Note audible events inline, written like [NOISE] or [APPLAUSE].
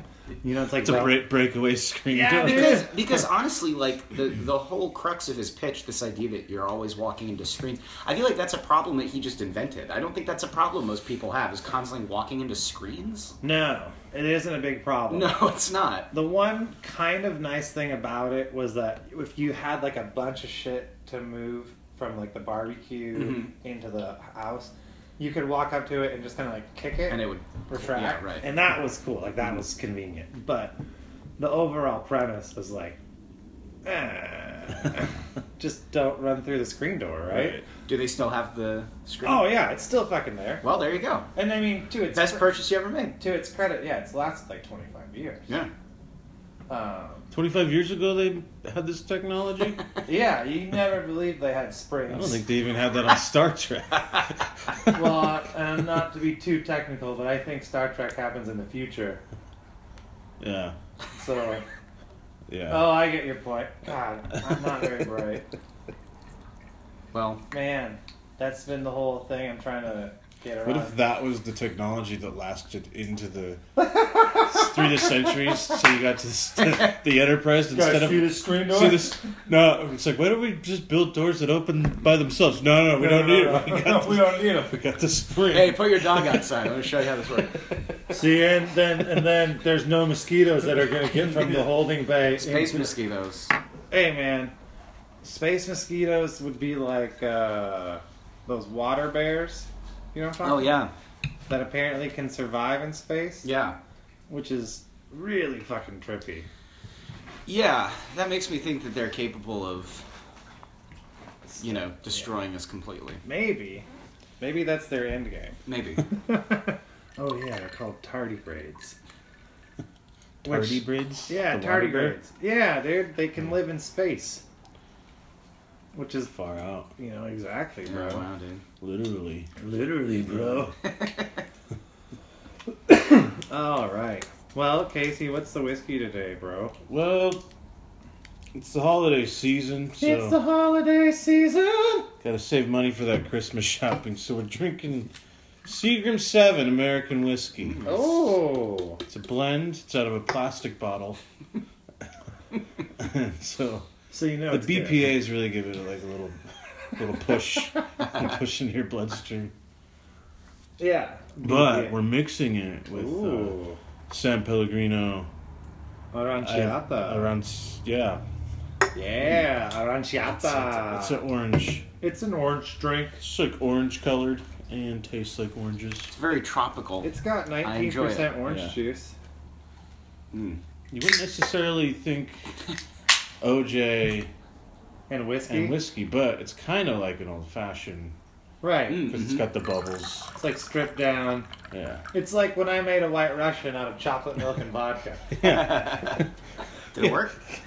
you know, it's like It's a round- break, breakaway screen Yeah, door. dude. because, [LAUGHS] because honestly, like the the whole crux of his pitch, this idea that you're always walking into screens, I feel like that's a problem that he just invented. I don't think that's a problem most people have is constantly walking into screens. [LAUGHS] No, it isn't a big problem. No, it's not. The one kind of nice thing about it was that if you had like a bunch of shit to move from like the barbecue Mm-hmm. into the house, you could walk up to it and just kind of like kick it And it would retract. Yeah, right. Mm-hmm. And that was cool. Like that was convenient. But the overall premise was like, [LAUGHS] eh, just don't run through the screen door, right? Right. Do they still have the screen? Oh yeah, it's still fucking there. Well, there you go. And I mean, to its Best cre- purchase you ever made. to its credit, yeah, it's lasted like twenty five years. [LAUGHS] Yeah. Um, 25 years ago, they had this technology? Yeah, you never believed they had springs. I don't think they even had that on Star [LAUGHS] Trek. well, and not to be too technical, but I think Star Trek happens in the future. Yeah. So, Yeah. oh, I get your point. God, I'm not very bright, Well, man. That's been the whole thing. I'm trying to get around. What if that was the technology that lasted into [LAUGHS] the through the centuries? So you got to the, st- the Enterprise Guys, instead of see the screen door? see this. No, it's like why don't we just build doors that open by themselves? No, no, we No, don't no, need no, it. [LAUGHS] We no. got, we the, don't need we them. got the spring. hey, put your dog outside. Let me show you how [LAUGHS] this works. See, and then and then there's no mosquitoes that are gonna get from the holding bay. Space into- mosquitoes. Hey, man, space mosquitoes would be like uh, those water bears. You know what I'm talking Oh yeah, that apparently can survive in space, yeah, which is really fucking trippy. yeah. That makes me think that they're capable of, you know, destroying us completely. Maybe, maybe that's their end game. [LAUGHS] [LAUGHS] Maybe. Oh yeah, they're called tardigrades. [LAUGHS] Which- tardigrades. Yeah, The water bear? tardigrades. Yeah, they they can live in space, which is Far out, you know exactly, Yeah, bro. wow, dude. literally. Literally, bro. All right. Well, Casey, what's the whiskey today, bro? Well, it's the holiday season, so It's the holiday season. Gotta save money for that Christmas shopping, so we're drinking Seagram 7 American whiskey. Oh, It's a blend, it's out of a plastic bottle. [LAUGHS] so so you the know it's good. BPAs really give it like a little little push push into your bloodstream. Yeah, But BPA. we're mixing it with uh, Ooh. San Pellegrino Aranciata. Aranz- yeah. yeah, It's, a- aranciata. it's an orange. It's an orange drink. It's like orange colored and tastes like oranges. It's very tropical. It's got I 19% enjoy it, orange yeah. juice. Mm. You wouldn't necessarily [LAUGHS] think OJ And whiskey? and whiskey, but it's kind of like an old fashioned right. Mm. because it's got the bubbles. It's like stripped down. Yeah. It's like when I made a white Russian out of chocolate milk and vodka. mm-hmm. [LAUGHS] Did it work?